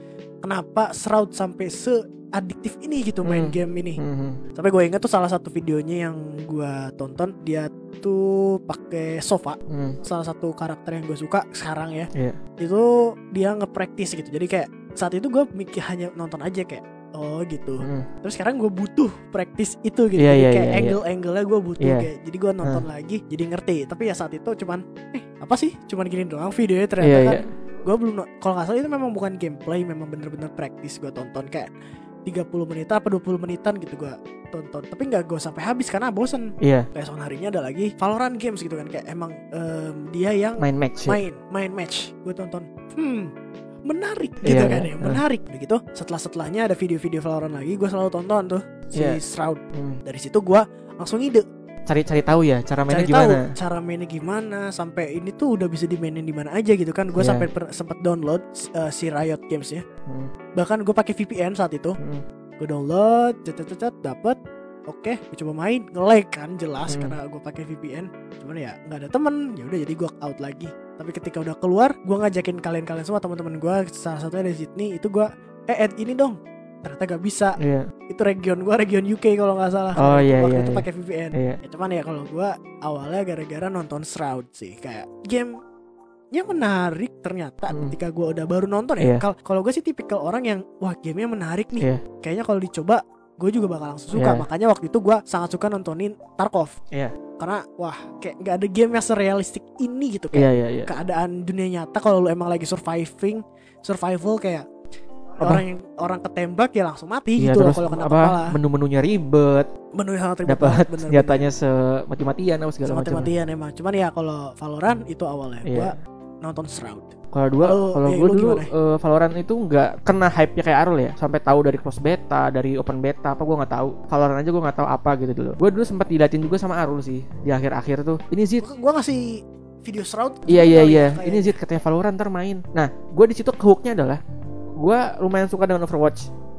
kenapa Shroud sampai se adiktif ini gitu main Hmm. game ini Mhm. sampai gue inget tuh salah satu videonya yang gua tonton dia tuh pakai sofa Mhm. salah satu karakter yang gue suka sekarang ya Iya. itu dia nge-practice gitu jadi kayak saat itu gue mikir hanya nonton aja kayak oh gitu Mhm. terus sekarang gue butuh practice itu gitu Iya, jadi iya, kayak iya, iya. angle-angle-nya gue butuh Iya. kayak jadi gue nonton lagi jadi ngerti tapi ya saat itu cuman eh apa sih cuman gini doang videonya ternyata Iya kan iya. gue belum no- kalau nggak salah itu memang bukan gameplay memang bener-bener practice gue tonton kayak 30 menit apa 20 menitan gitu gue tonton tapi nggak gue sampai habis karena bosen Iya. besok harinya ada lagi Valorant games gitu kan kayak emang em, dia yang Main match. ya? main main match gue tonton hmm menarik Iya, gitu kan iya. ya menarik begitu setelah setelahnya ada video-video Valorant lagi gue selalu tonton tuh si Iya. Shroud Mhm. dari situ gue langsung ide Cari-cari tahu ya cara mainnya cari gimana. tahu cara mainnya gimana sampai ini tuh udah bisa dimainin di mana aja gitu kan gue Iya. sampai per- sempet download eh, si Riot Games ya Mhm. bahkan gue pakai VPN saat itu Mhm. gue download cet cet cet dapet oke gue coba main nge-lag kan jelas Hmm. karena gue pakai VPN cuman ya nggak ada temen ya udah jadi gue out lagi tapi ketika udah keluar gue ngajakin kalian-kalian semua teman-teman gue salah satunya dari Sydney itu gue eh add ini dong ternyata gak bisa Iya. itu region gue region UK kalau nggak salah Oh, iya, waktu iya, itu iya. pakai VPN Iya. ya, cuman ya kalau gue awalnya gara-gara nonton Shroud sih kayak game yang menarik ternyata Hmm. ketika gue udah baru nonton ya Iya. Kal- kalau gue sih tipikal orang yang wah gamenya menarik nih Iya. kayaknya kalau dicoba gue juga bakal langsung suka Iya. makanya waktu itu gue sangat suka nontonin Tarkov Iya. karena wah kayak nggak ada game yang serealistik ini gitu Iya kayak iya iya. keadaan dunia nyata kalau lu emang lagi surviving survival kayak Apa? orang yang orang ketembak ya langsung mati Iya, gitu loh terus kalau kena apa kepala menu-menunya ribet, menu yang sangat ribet dapat banget, bener-bener. senjatanya semati-matian apa segala macam. mati-matian emang cuman ya kalau Valorant itu awalnya Iya. gua nonton Shroud Kalau dua, Kalau, kalau eh, gue lu dulu gimana? eh, Valorant itu nggak kena hype-nya kayak Arul ya, sampai tahu dari close beta, dari open beta apa gue nggak tahu. Valorant aja gue nggak tahu apa gitu dulu. Gue dulu sempat dilatih juga sama Arul sih di akhir-akhir tuh. Ini Zid, Gua- gua ngasih video Shroud iya iya kali iya. ya, Ini Zid katanya Valorant ntar main. Nah, gue di situ hooknya adalah gue lumayan suka dengan Overwatch